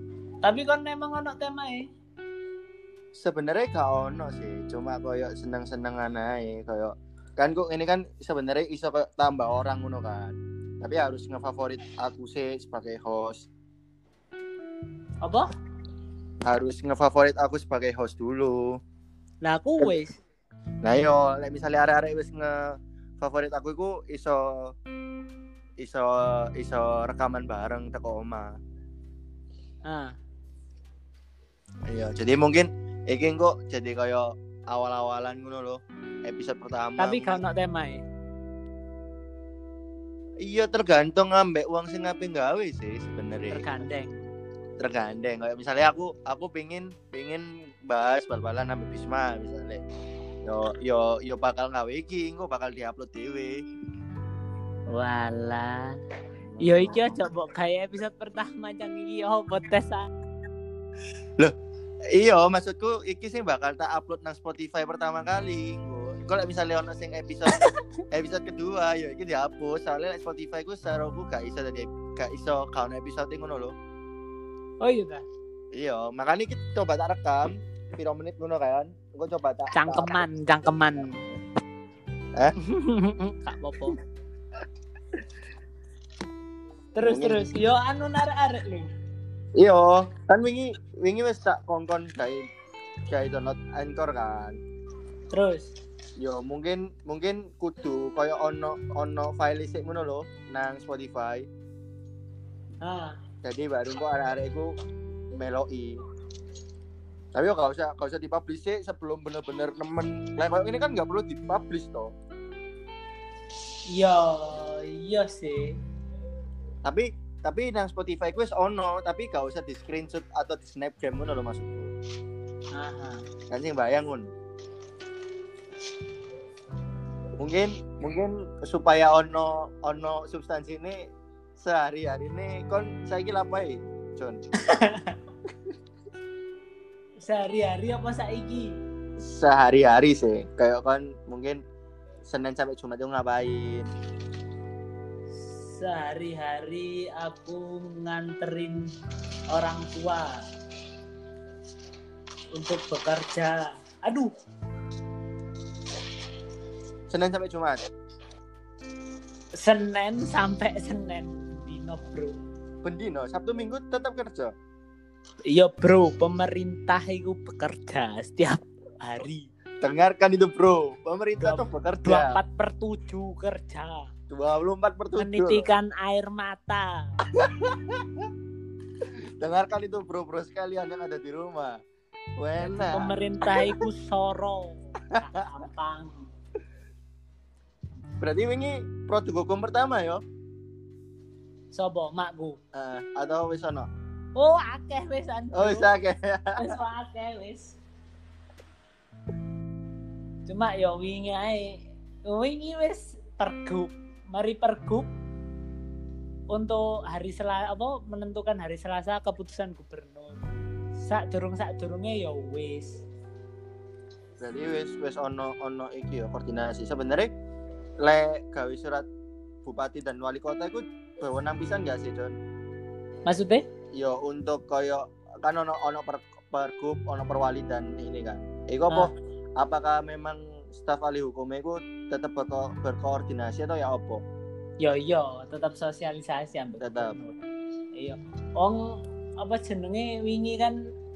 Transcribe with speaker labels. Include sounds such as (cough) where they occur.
Speaker 1: Tapi kan memang ono temae.
Speaker 2: Sebenarnya gak ono sih, cuma koyo seneng-senengan ae, koyo kan kok ini kan sebenarnya iso koyo tambah orang ngono kan. Tapi harus ngefavorit aku sih sebagai host.
Speaker 1: Apa?
Speaker 2: Harus ngefavorit aku sebagai host dulu.
Speaker 1: Lah aku wis.
Speaker 2: Nah yo, lek misalnya arek-arek wis ngefavorit aku iku iso iso iso rekaman bareng teko oma.
Speaker 1: Ah,
Speaker 2: Iya, jadi mungkin iki kok jadi koyo awal-awalan ngono loh episode pertama.
Speaker 1: tapi gak ono temae.
Speaker 2: Iya tergantung ngambek uang sing ngapain gawe sih sebenarnya.
Speaker 1: Tergandeng.
Speaker 2: Tergandeng. Kayak misalnya aku aku pingin pingin bahas bal-balan sama Bisma misalnya. Yo yo yo bakal gawe iki, engko bakal diupload dhewe.
Speaker 1: Walah. Yo iki aja mbok gawe episode pertama jang iki yo podcast ah.
Speaker 2: Iya, maksudku iki sih bakal tak upload nang Spotify pertama kali. Kalau misalnya ono sing episode episode kedua, yo iki dihapus. Soalnya like, Spotify ku saroku gak iso dadi gak iso kaon episode ngono lho.
Speaker 1: Oh iya ta.
Speaker 2: Iya, makanya kita coba tak rekam piro menit ngono kan. Gua coba tak
Speaker 1: Cangkeman, cangkeman.
Speaker 2: Eh?
Speaker 1: (laughs) Kak Popo. (laughs) Terus
Speaker 2: Mungkin-
Speaker 1: terus, yo anu narik-arik nih.
Speaker 2: Iya, kan wingi wingi wis tak kongkon kayak kayak download Anchor kan.
Speaker 1: Terus.
Speaker 2: Yo mungkin mungkin kudu koyo ono ono file sik ngono lho nang Spotify.
Speaker 1: Ah,
Speaker 2: Jadi baru kok arek-arek iku meloi. Tapi yo gak usah gak usah dipublish sik sebelum bener-bener nemen. Lah koyo ini kan gak perlu dipublish toh.
Speaker 1: yo iya sih.
Speaker 2: Tapi tapi nang Spotify ku wis ono, tapi gak usah di screenshot atau di Snapgram ngono lho maksudku.
Speaker 1: Aha.
Speaker 2: kan sing bayang Ngun. mungkin mungkin supaya ono ono substansi ini sehari hari ini kon saya kira apa ya John
Speaker 1: Sehari-hari apa saiki?
Speaker 2: sehari hari sih kayak kon mungkin senin sampai jumat itu ngapain
Speaker 1: Sehari-hari aku nganterin orang tua untuk bekerja. Aduh,
Speaker 2: senin sampai jumat
Speaker 1: Senin sampai Senin. Dino bro.
Speaker 2: bendino sabtu minggu tetap kerja
Speaker 1: Iya bro, pemerintah itu bekerja setiap hari.
Speaker 2: dengarkan itu bro pemerintah
Speaker 1: Dua-
Speaker 2: tuh bekerja
Speaker 1: 24 per 7 kerja.
Speaker 2: 24 per 7
Speaker 1: Menitikan air mata.
Speaker 2: dengarkan itu bro bro sekalian yang ada di rumah Wena.
Speaker 1: Pemerintah itu soro. Gak Gampang.
Speaker 2: Berarti wingi produk hukum pertama yo.
Speaker 1: Sobo, makku.
Speaker 2: Eh, atau wis ono?
Speaker 1: Oh, akeh wis anjir.
Speaker 2: Oh, wis akeh.
Speaker 1: Wis akeh wis. Cuma ya wingi ae. Wingi wis pergub. Mari pergub untuk hari Selasa apa menentukan hari Selasa keputusan gubernur. Sak durung sak durunge ya wis.
Speaker 2: Berarti wis wis ono ono iki yo koordinasi. Sebenarnya le gawe surat bupati dan wali kota iku wewenang pisan gak sih, Don?
Speaker 1: Maksudnya?
Speaker 2: Yo untuk koyo kan ono ono per, pergub, ono perwali dan ini kan. Iku apa? Apakah memang staf ahli hukumnya iku tetap berko- berkoordinasi atau ya opo?
Speaker 1: Yo yo, iya, tetap sosialisasi ambek
Speaker 2: Tetap.
Speaker 1: gubernur. Iya. Wong apa jenenge wingi kan